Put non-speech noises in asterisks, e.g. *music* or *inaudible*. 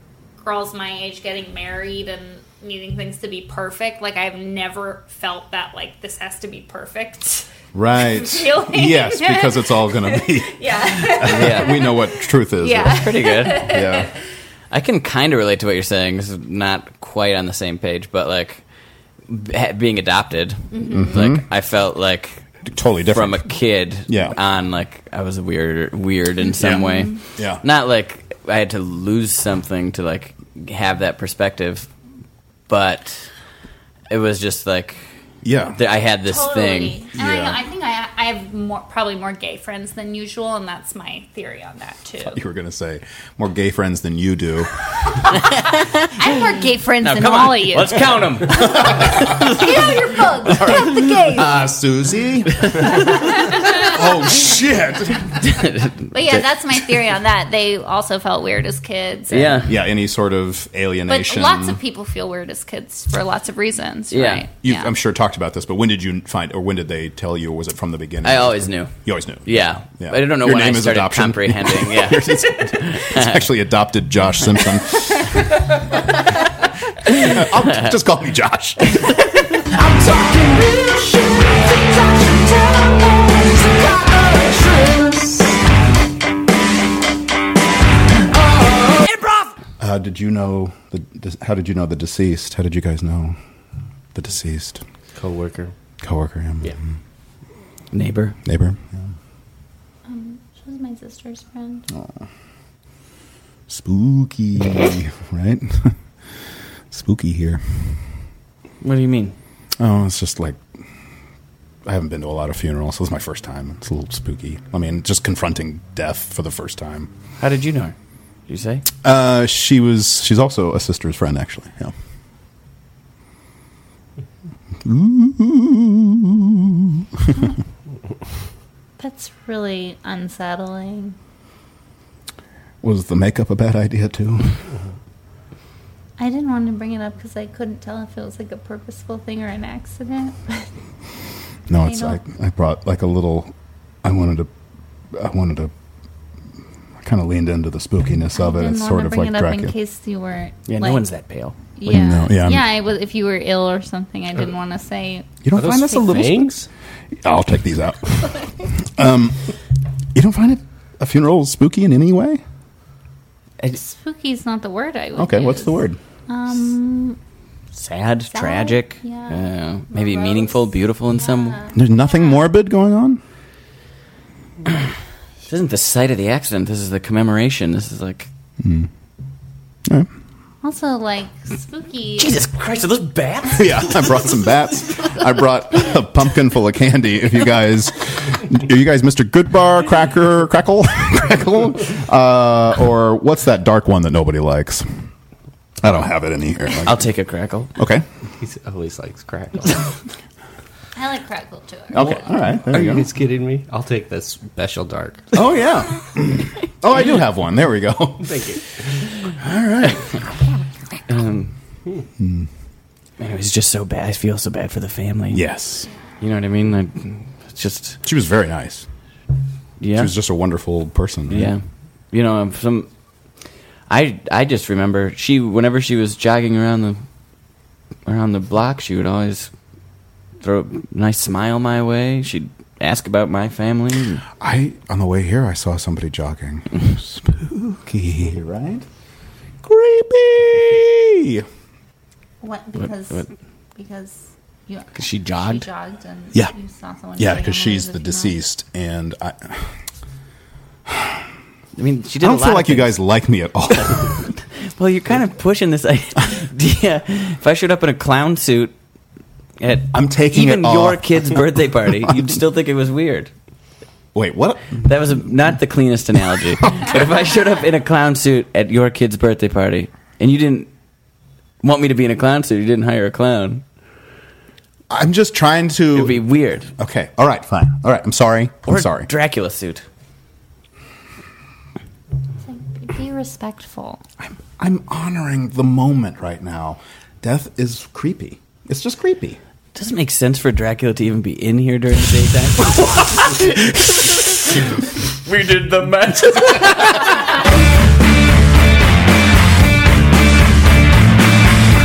girls my age getting married and needing things to be perfect like i've never felt that like this has to be perfect Right. *laughs* Really? Yes, because it's all going to be. *laughs* yeah We know what truth is. Yeah. That's pretty good. *laughs* Yeah. I can kind of relate to what you're saying. This is not quite on the same page, but like b- ha- being adopted, Mhm. like I felt like totally different from a kid. Yeah. on like I was weird, weird in some Yeah. Mm-hmm. way. Yeah. not like I had to lose something to like have that perspective, but it was just like yeah, I had this Totally. thing. and I, I think I, I have more, probably more gay friends than usual and that's my theory on that too You were going to say more gay friends than you do. i have more *laughs* gay friends Now, than come all on. of you *laughs* Let's count 'em. get out your *laughs* phones get out the gays Ah, *laughs* Susie. oh shit. *laughs* But yeah, that's my theory on that. They also felt weird as kids. and- Yeah. Yeah, any sort of But alienation. lots of people feel weird as kids for lots of reasons, right? You've, yeah. I'm sure talked about this, but when did you find, or when did they tell you, or was it from the beginning? I always knew. You always knew. Yeah. I don't know Your when name I is started adoption. comprehending. Yeah. *laughs* it's, it's actually adopted Josh Simpson. *laughs* I'll just call me Josh. Uh, did you know the? de- How did you know the deceased? How did you guys know the deceased? Coworker. Coworker. Yeah. Neighbor. Neighbor. Um, she was my sister's friend. Aw. Spooky, right? *laughs* Spooky here. What do you mean? Oh, it's just like I haven't been to a lot of funerals. So this is my first time. It's a little spooky. I mean, just confronting death for the first time. How did you know her? Did you say? Uh, she was. She's also a sister's friend, actually. Yeah. That's really unsettling. Was the makeup a bad idea too? I didn't want to bring it up because I couldn't tell if it was like a purposeful thing or an accident. *laughs* No, I it's like don't- I brought like a little. I wanted to. I wanted to. I kind of leaned into the spookiness of it. didn't It's wanna sort of bring like it up Dracula. in case you weren't. Yeah, no like- one's that pale. Yeah, No, yeah, yeah. I'm- I was, if you were ill or something, I didn't want to say. You don't find this a little things? I'll take these out. *laughs* um, you don't find it a funeral spooky in any way? spooky is not the word I would. Okay, what's the use. word? Um, sad, tragic, uh, maybe meaningful, beautiful in some. There's nothing morbid going on. This isn't the site of the accident. This is the commemoration. This is like Also, like spooky. Jesus Christ, are those bats? *laughs* *laughs* yeah, I brought some bats. I brought a pumpkin full of candy. If you guys, are you guys Mr. Goodbar, Cracker, Crackle, *laughs* Crackle, uh, or what's that dark one that nobody likes? I don't have it in here. Like- I'll take a crackle. okay. He always likes *laughs* crack. I like crackle too. Okay. All right. There Are you you go. guys kidding me? I'll take this special dark. Oh *laughs* yeah. Oh, I do have one. There we go. Thank you. Man, it was just so bad. I feel so bad for the family. Yes. You know what I mean? I, it's just She was very nice. yeah. She was just a wonderful person. right? Yeah, you know, um, some. I I just remember she whenever she was jogging around the around the block, she would always throw a nice smile my way. She'd ask about my family. and- I on the way here I saw *laughs* somebody jogging. Spooky, right? Creepy. What? Because what? because you. 'Cause she jogged? She jogged and Yeah. You saw someone. Yeah, jogging because and she's it was the a funeral. deceased, and I, I I mean, she did. a don't lot feel of like you things. guys like me at *laughs* all. Well, you're kind of pushing this *laughs* idea. if I showed up in a clown suit at I'm taking even it your off. *laughs* kid's birthday party, you'd still think it was weird. Wait, what? That was a, not the cleanest *laughs* analogy. But if I showed up in a clown suit at your kid's birthday party and you didn't want me to be in a clown suit, you didn't hire a clown, I'm just trying it would be to. weird. Okay, all right, fine. All right, I'm sorry. Or I'm a sorry. Dracula suit. It's like, be respectful. I'm, I'm honoring the moment right now. Death is creepy. It's just creepy. Doesn't make sense for Dracula to even be in here during the daytime. *laughs* *laughs* We did the match.